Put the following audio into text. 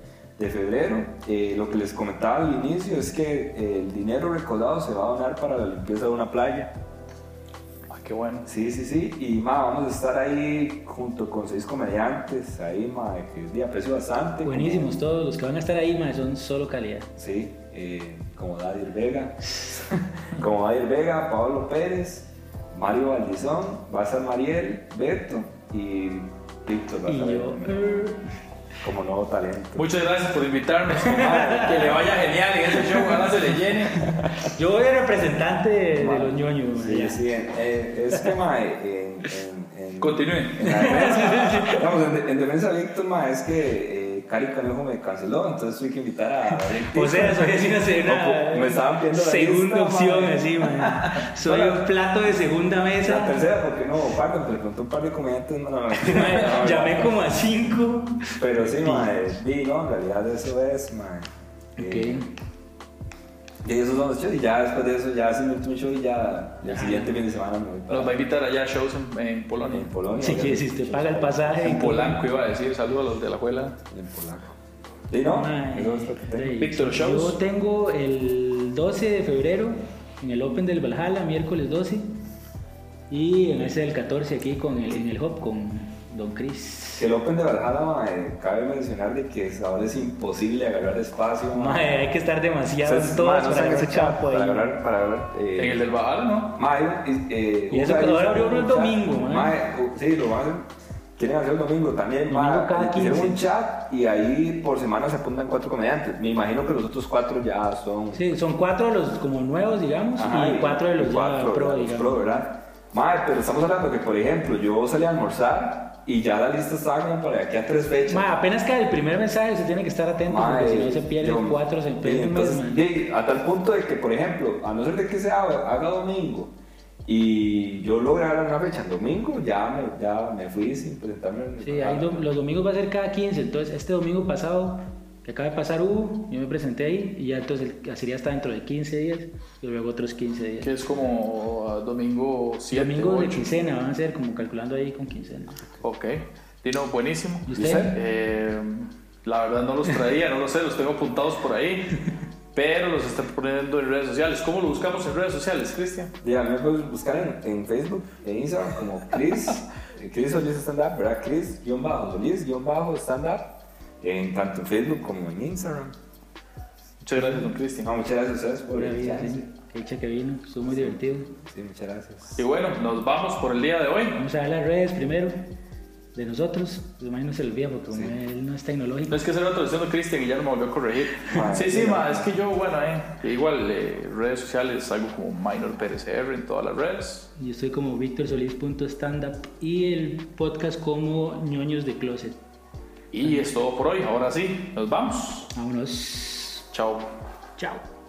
de febrero. Eh, lo que les comentaba al inicio es que eh, el dinero recaudado se va a donar para la limpieza de una playa. Ah, qué bueno. Sí, sí, sí. Y ma, vamos a estar ahí junto con seis comediantes. Ahí, ma, que sí, aprecio bastante. Buenísimos Como- todos, los que van a estar ahí, ma, son solo calidad. Sí, eh, como Dadir Vega, como Dadir Vega, Pablo Pérez, Mario Valdizón, va a estar Mariel, Beto y Víctor va a Y estar yo, ahí eh, como nuevo talento. Muchas gracias por invitarnos. comadre. que le vaya genial en ese show, ojalá se le llene. yo voy de representante de, de los ñoños. ma, Sí, ya. sí, eh, es que mae, en- en- en- Continúe. en la defensa- vamos, en, en defensa de Víctor, mae, es que eh, Cari Conejo me canceló, entonces tuve que invitar a Víctor. O sea, soy así una, Ojo, me estaban viendo la segunda lista, opción, madre. así, man. Soy Hola. un plato de segunda La mesa. tercera, porque no, Paco, le contó un par de comediantes. no, no, Ma, no, Llamé no. como a cinco. Pero sí, mae, di, no, en realidad eso es, mae. Eh, Y esos son los shows, y ya después de eso, ya es el último show, y ya el siguiente fin de semana me voy Nos va a para invitar allá a shows en, en Polonia. en Polonia. Si ya. quieres, si usted paga el pasaje. En Polanco iba a decir, saludos a los de la escuela. En polaco. Y no, Ma, eso es lo que tengo. eh, Víctor, Yo shows. tengo el 12 de febrero en el Open del Valhalla, miércoles 12. Y en ese del 14 aquí con el, en el Hop con Don Chris. El Open de Valhalla, mae, cabe mencionar de que ahora es imposible agarrar espacio. Mae, hay que estar O demasiado sea, en es- mae, todas no para saben agarrar ese campo Para ahí. agarrar, para agarrar. eh, En el del Bajal, ¿no? Mae, es- eh, Y eso un que gallo ahora sabe abrió el un domingo, chat. mae. uh, sí, lo van a hacer. Quieren hacer el domingo también, Domingo mae. cada Hicieron 15. un chat y ahí por semana se apuntan cuatro comediantes. Me imagino que los otros cuatro ya son. Sí, son cuatro de los como nuevos, digamos, Ajá, y cuatro de los ya cuatro, pro, los digamos. pro, ¿verdad? Mae, pero estamos hablando que, por ejemplo, yo salí a almorzar y ya la lista estaba como para de aquí a tres fechas. Ma, apenas cae el primer mensaje, se tiene que estar atento Mae, porque si no se pierde yo- cuatro es el y primer mes. entonces, man. y a tal punto de que, por ejemplo, a no ser de que se haga, haga domingo y yo logre agarrar una fecha en domingo, ya me, ya me fui sin presentarme. en el Sí, programa. ahí do- los domingos va a ser cada 15, entonces este domingo pasado, que acaba de pasar hubo, yo me presenté ahí y ya entonces el- sería hasta dentro de 15 días y luego otros 15 días. Que es como ah, domingo 7, Domingos de 8. quincena van a ser como calculando ahí con quincena. Ok. Dino, buenísimo. ¿Y usted? Eh, la verdad no los traía, no lo sé, los tengo apuntados por ahí. Pero los están poniendo en redes sociales. ¿Cómo lo buscamos en redes sociales, Cristian? Y a mí me puedes buscar en, en Facebook e Instagram como Chris, eh, Chris Solís Stand Up, ¿verdad? Chris, guión bajo, Solís, guión bajo, Stand Up, en tanto en Facebook como en Instagram. Muchas gracias, don Cristian. No, muchas gracias a ustedes por el Sí, sí, Qué dicha que vino, estuvo muy divertido. Sí, muchas gracias. Y bueno, nos vamos por el día de hoy. Vamos a ver las redes primero de nosotros, pues May no se olvida porque como él no es tecnológico. No es que hacer la traducción de Cristian y ya no me volvió a corregir. Madre sí, sí, mía. ma, es que yo, bueno, eh, igual eh, redes sociales, algo como Minor PRCR en todas las redes. Yo estoy como victorsolis.standup y el podcast como ñoños de closet. Y es todo por hoy. Ahora sí, nos vamos. Vámonos. Chao. Chao.